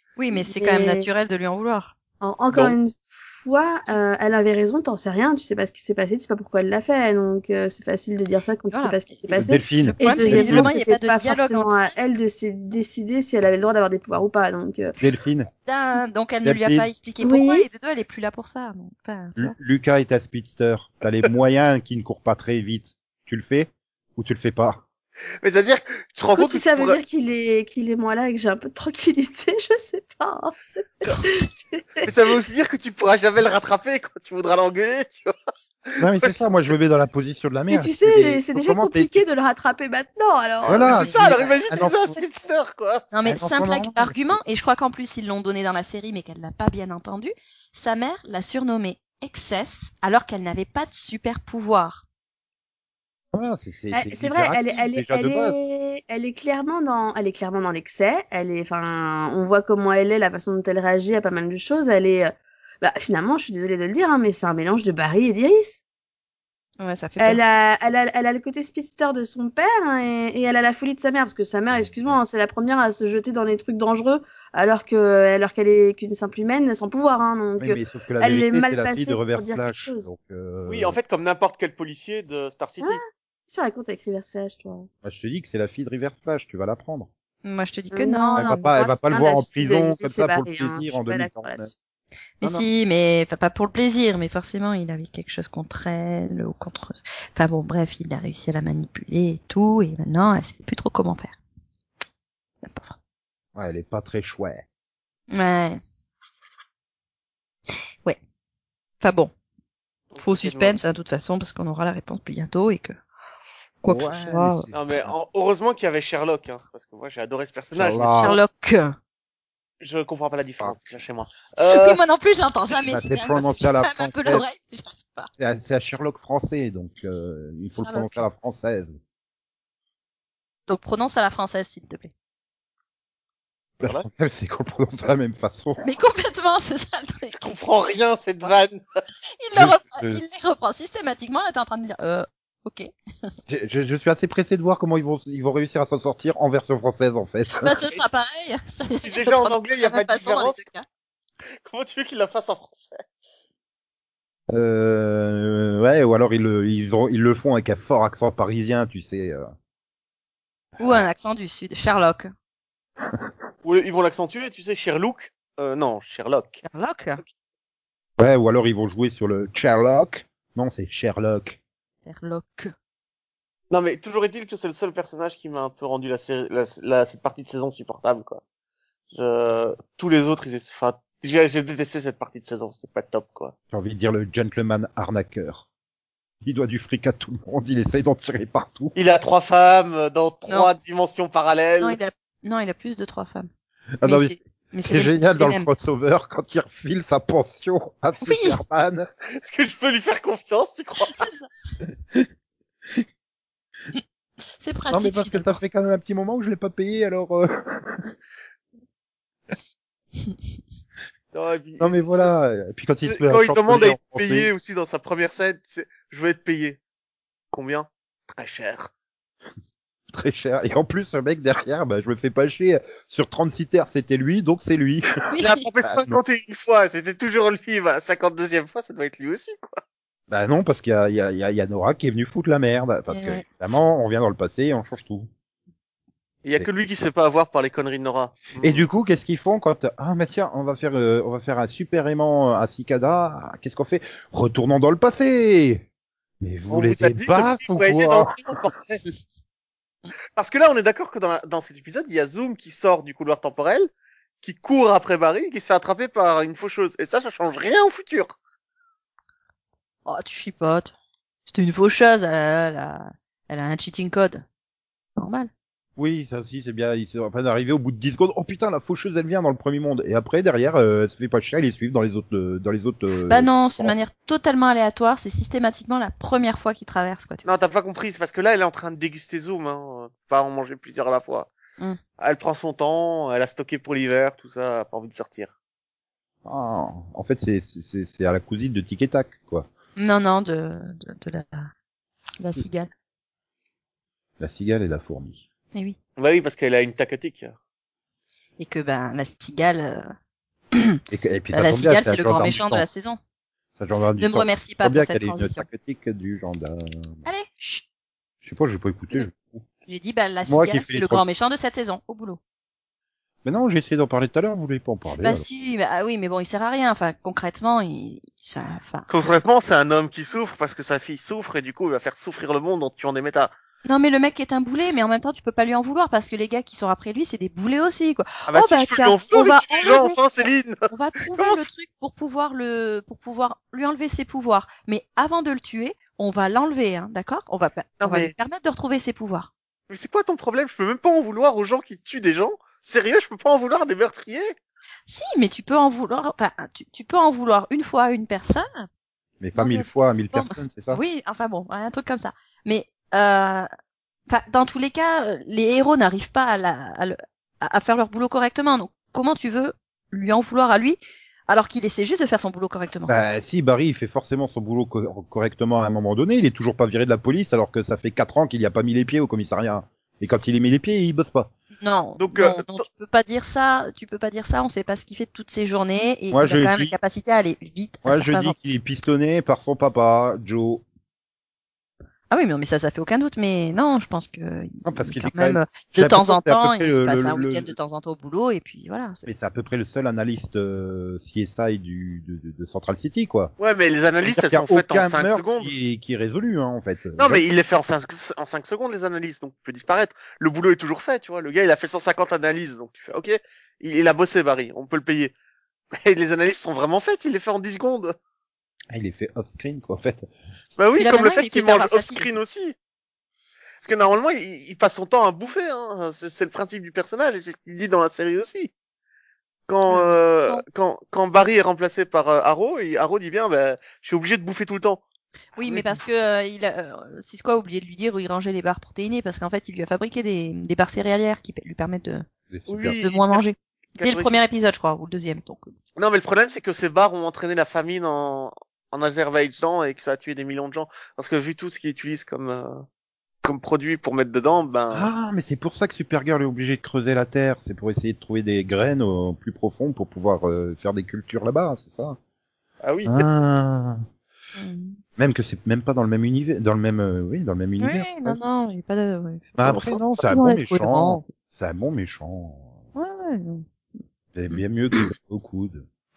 Oui mais c'est quand même Mais- naturel de lui en vouloir. En- encore Bon. une fois, euh, elle avait raison, t'en sais rien, tu sais pas ce qui s'est passé, tu sais pas pourquoi elle l'a fait, donc euh, c'est facile de dire ça quand tu Voilà. sais pas ce qui s'est passé. Delphine. Et problème, c'est que deuxièmement, visiblement, il y a c'était pas de pas dialogue hein. entre forcément à filles. elle de sé- décider si elle avait le droit d'avoir des pouvoirs ou pas, donc euh, Delphine. Putain, donc elle ne lui a Delphine. pas expliqué pourquoi Oui. et de deux elle est plus là pour ça. Donc, enfin, tu Lu- vois. Lucas est un speedster. T'as les moyens qui ne courent pas très vite. Tu le fais ou tu le fais pas Mais c'est-à-dire, que tu te rends écoute, compte que si tu ça veut pourrais- dire qu'il est, qu'il est moins là et que j'ai un peu de tranquillité, je sais pas. hein. Ah, Mais ça veut aussi dire que tu pourras jamais le rattraper quand tu voudras l'engueuler, tu vois. Non mais c'est ça. Moi je me mets dans la position de la Mais mère. tu Je fais sais, des- c'est déjà comment t'es- compliqué de le rattraper maintenant, alors. Voilà. Ah, c'est ça, je- alors imagine, un c'est ça, un enfant- speedster, quoi. Non mais Elle en simple prend ag- marrant. argument et je crois qu'en plus ils l'ont donné dans la série mais qu'elle l'a pas bien entendu. Sa mère l'a surnommée Excess alors qu'elle n'avait pas de super pouvoir. Voilà, c'est c'est- Elle- c'est Eh, C'est vrai, elle est, libératif, elle est, déjà elle de base. est, elle est clairement dans, elle est clairement dans l'excès. Elle est, enfin, on voit comment elle est, la façon dont elle réagit à pas mal de choses. Elle est, euh, bah, finalement, je suis désolée de le dire, hein, mais c'est un mélange de Barry et d'Iris. Ouais ça fait peur. Elle a, elle a, elle a le côté speedster de son père hein, et, et elle a la folie de sa mère parce que sa mère, excuse-moi, hein, c'est la première à se jeter dans les trucs dangereux alors que, alors qu'elle est qu'une simple humaine sans pouvoir. Hein, donc, Oui, euh, mais sauf que la elle est vérité, mal c'est la fille placée de pour Reverse dire quelque Flash. chose. Donc, euh, Oui, en fait, comme n'importe quel policier de Star City. sur la compte avec Reverse Flash, toi. bah, je te dis que c'est la fille de Reverse Flash. Tu vas la prendre. Moi je te dis que Euh, Non, non. elle va pour pas, elle moi, va c'est pas le bien voir la en fille de prison Iris comme et ça pour le Barry, hein, je plaisir suis en pas 2000 d'accord là-dessus. Mais Non, non. si, mais enfin, pas pour le plaisir, mais forcément, il avait quelque chose contre elle ou contre. Enfin bon, bref, il a réussi à la manipuler et tout, et maintenant, elle sait plus trop comment faire. La pauvre. Ouais, elle est pas très chouette. Ouais. Ouais. Enfin bon, faux suspense, hein, de toute façon, parce qu'on aura la réponse bientôt et que quoi que Ouais, ce soit. mais Non, mais en- heureusement qu'il y avait Sherlock, hein, parce que moi j'ai adoré ce personnage. Sherlock. Ah. Sherlock. Je comprends pas la différence, déjà chez moi. Oui, Euh, moi non plus, j'entends jamais. Bah, c'est t'es dingue, parce que prononcé à la j'ai quand même un peu française. l'oreille, j'arrive pas. c'est un- c'est un Sherlock français, donc euh, il faut le Sherlock. prononcer à la française. Donc prononce à la française, s'il te plaît. Le Voilà. problème, c'est qu'on le prononce de la même façon. Mais complètement, c'est ça le truc. Je comprends rien, cette vanne. Il, Je- le reprend, je- il les reprend systématiquement et t'es en train de dire, euh, ok. Je, je- je suis assez pressé de voir comment ils vont, ils vont réussir à s'en sortir en version française, en fait. Bah, ce sera pareil. Si déjà en anglais, il n'y a De la pas même de façon dans les différence, deux cas. comment tu veux qu'il la fasse en français? Euh, ouais, ou alors ils le, ils, ont- ils le font avec un fort accent parisien, tu sais. euh. Ou un accent du sud. Sherlock. Ou ils vont l'accentuer, tu sais, Sherlock. Euh, non, Sherlock. Sherlock? Ouais, ou alors ils vont jouer sur le Sherlock. Non, c'est Sherlock. Sherlock. Non, mais toujours est-il que c'est le seul personnage qui m'a un peu rendu la, série, la, la- cette partie de saison supportable, quoi. Je... Tous les autres, ils étaient, enfin, j'ai j'ai détesté cette partie de saison, c'était pas top, quoi. J'ai envie de dire le gentleman arnaqueur. Il doit du fric à tout le monde, il essaye d'en tirer partout. Il a trois femmes euh, dans trois dimensions parallèles. Non, il a, non, il a plus de trois femmes. Ah non, mais c'est- mais c'est les- génial c'est dans les le mêmes. crossover quand il refile sa pension à Oui. Superman. Est-ce que je peux lui faire confiance, tu crois pas Ah, C'est Non, pratique. mais parce que ça finalement. fait quand même un petit moment que je l'ai pas payé, alors. euh, Non, et puis- Non, mais voilà. Et puis quand il se fait Quand il chantonner demande à en être français, payé aussi dans sa première scène, tu sais, je veux être payé. Combien Très cher. très cher. Et en plus, le mec derrière, bah, je me fais pas chier. Sur 36 terres, c'était lui, donc c'est lui. Oui. Il a attrapé Ah, non. 51 fois, c'était toujours lui. Bah, 52e fois, ça doit être lui aussi, quoi. bah non, parce qu'il y a, il y, a, il y a- il y a Nora qui est venue foutre la merde. Parce Eh que, ouais. évidemment, on revient dans le passé et on change tout. Il y a que lui qui se fait pas avoir par les conneries de Nora. Et du coup, qu'est-ce qu'ils font quand ah mais tiens, on va faire euh, on va faire un super aimant euh, à cicada. Qu'est-ce qu'on fait Retournons dans le passé. Mais vous On les vous a dit que baffes vous ou voyagez quoi dans le temps, bordel. Parce que là, on est d'accord que dans, la- dans cet épisode, il y a Zoom qui sort du couloir temporel, qui court après Barry, qui se fait attraper par une faucheuse. Et ça, ça change rien au futur. Oh, tu chipotes. C'était une faucheuse. Elle a, elle a, elle a un cheating code. Normal. Euh, Oui, ça aussi c'est bien. Ils sont en train d'arriver au bout de 10 secondes. Oh putain, la faucheuse elle vient dans le premier monde et après derrière, euh, elle se fait pas chier, elle les suit dans les autres euh, dans les autres. euh, Bah non, c'est une bon. manière totalement aléatoire. C'est systématiquement la première fois qu'il traverse, quoi. Tu vois. Non, t'as pas compris, c'est parce que là, elle est en train de déguster Zoom, hein. Faut pas en manger plusieurs à la fois. Hmm. Elle prend son temps, elle a stocké pour l'hiver, tout ça, elle a pas envie de sortir. ah, en fait, c'est c'est- c'est c'est à la cousine de Tic et Tac quoi. Non, non, de, de, de la, de la cigale. La cigale et la fourmi. Mais oui. Bah oui, parce qu'elle a une tactique. Et que, ben, la cigale, euh, Et, que- et puis bah, ça la tombe bien, cigale, c'est un c'est le grand gendarme méchant du de la temps. saison. C'est un gendarme du Ne me temps. remercie Ça pas tombe bien pour qu'elle cette ait une transition. tactique du gendarme. Allez, chut. Je sais pas, j'ai pas écouté. je- J'ai dit, bah, la Moi qui cigale, fais c'est les le trois- grand méchant de cette saison. Au boulot. Mais non, j'ai essayé d'en parler tout à l'heure, vous voulez pas en parler. Bah alors. si, bah ah oui, mais bon, il sert à rien. Enfin, concrètement, il, ça, enfin. Concrètement, c'est un homme qui souffre parce que sa fille souffre et du coup, il va faire souffrir le monde en tuant des méta. Non, mais le mec est un boulet, mais en même temps, tu peux pas lui en vouloir parce que les gars qui sont après lui, c'est des boulets aussi, quoi. Ah bah Oh si, bah je peux tiens, lui en on va vouloir, mais tu les gens, enlever- enfin, Céline! On va trouver Comment le ça truc pour pouvoir le, pour pouvoir lui enlever ses pouvoirs. Mais avant de le tuer, on va l'enlever, hein, d'accord On va, pas- Non, on va mais- lui permettre de retrouver ses pouvoirs. Mais c'est quoi ton problème? Je peux même pas en vouloir aux gens qui tuent des gens. Sérieux, je peux pas en vouloir à des meurtriers? Si, mais tu peux en vouloir, enfin, tu, tu peux en vouloir une fois à une personne. Mais pas Non, mille ça- fois, à mille bon, personnes, c'est ça Oui, enfin bon, ouais, un truc comme ça. Mais euh, enfin, dans tous les cas, euh, les héros n'arrivent pas à, la- à le- à- à faire leur boulot correctement. Donc comment tu veux lui en vouloir à lui alors qu'il essaie juste de faire son boulot correctement Bah si, Barry, il fait forcément son boulot co- correctement à un moment donné. Il est toujours pas viré de la police alors que ça fait quatre ans qu'il n'y a pas mis les pieds au commissariat. Et quand il y met les pieds, il bosse pas. Non, donc, non, euh, non, t- tu peux pas dire ça. Tu peux pas dire ça. On sait pas ce qu'il fait toutes ses journées et Moi, il a je quand même dis- la capacité à aller vite. à Moi, je certains dis endroits. qu'il est pistonné par son papa, Joe. Ah oui, mais, mais ça, ça fait aucun doute. Mais non, je pense que Non, parce il- qu'il est quand quand même, même- euh, j'ai de temps l'impression en que c'est à peu temps, près il le- passe le- un le- week-end de temps en temps au boulot et puis voilà. c'est- Mais c'est à peu près le seul analyste euh, CSI du, de, de- de Central City, quoi. Ouais, mais les analyses, elles Il y a sont faites en aucun 5 meurtre secondes. qui est, qui est résolu, hein, en fait. Non, mais il les fait en 5, en cinq secondes, les analyses, donc tu peux disparaître. Le boulot est toujours fait, tu vois. Le gars, il a fait 150 analyses, donc tu fais, ok, il, il a bossé, Barry, on peut le payer. Mais les analyses sont vraiment faites, il les fait en 10 secondes. Ah, il est fait off-screen, quoi, en fait. Bah oui, Puis là, comme le maintenant, il fait est qu'il fait faire mange par sa fille off-screen aussi. Parce que normalement, il, il passe son temps à bouffer, hein. C'est c'est le principe du personnage, et c'est ce qu'il dit dans la série aussi. Quand, Ouais, euh, bon. quand, quand Barry est remplacé par euh, Arrow, il- Arrow dit bien, bah, je suis obligé de bouffer tout le temps. Oui, Oui. mais parce que euh, il a, euh, Cisco a oublié de lui dire où il rangeait les barres protéinées, parce qu'en fait, il lui a fabriqué des, des barres céréalières qui pa- lui permettent de, C'est Oui, super. de moins manger. Dès le premier épisode, je crois, ou le deuxième. Donc, euh. Non, mais le problème, c'est que ces bars ont entraîné la famine en, en Azerbaïdjan et que ça a tué des millions de gens. Parce que vu tout ce qu'ils utilisent comme, euh, comme produit pour mettre dedans, ben, Ah, mais c'est pour ça que Supergirl est obligée de creuser la terre. C'est pour essayer de trouver des graines au plus profond pour pouvoir euh, faire des cultures là-bas, c'est ça hein. ah oui. Ah. Mm. Même que c'est même pas dans le même univers, dans le même, euh, oui, dans le même univers. Oui, non, non, il n'y a pas de. ouais. Bah, Faut- après, faut- non, faut c'est un qu'ils en bon aient trouvé méchant. C'est un bon méchant. vraiment. Ouais, ouais, non. C'est bien mieux que Ben au coude.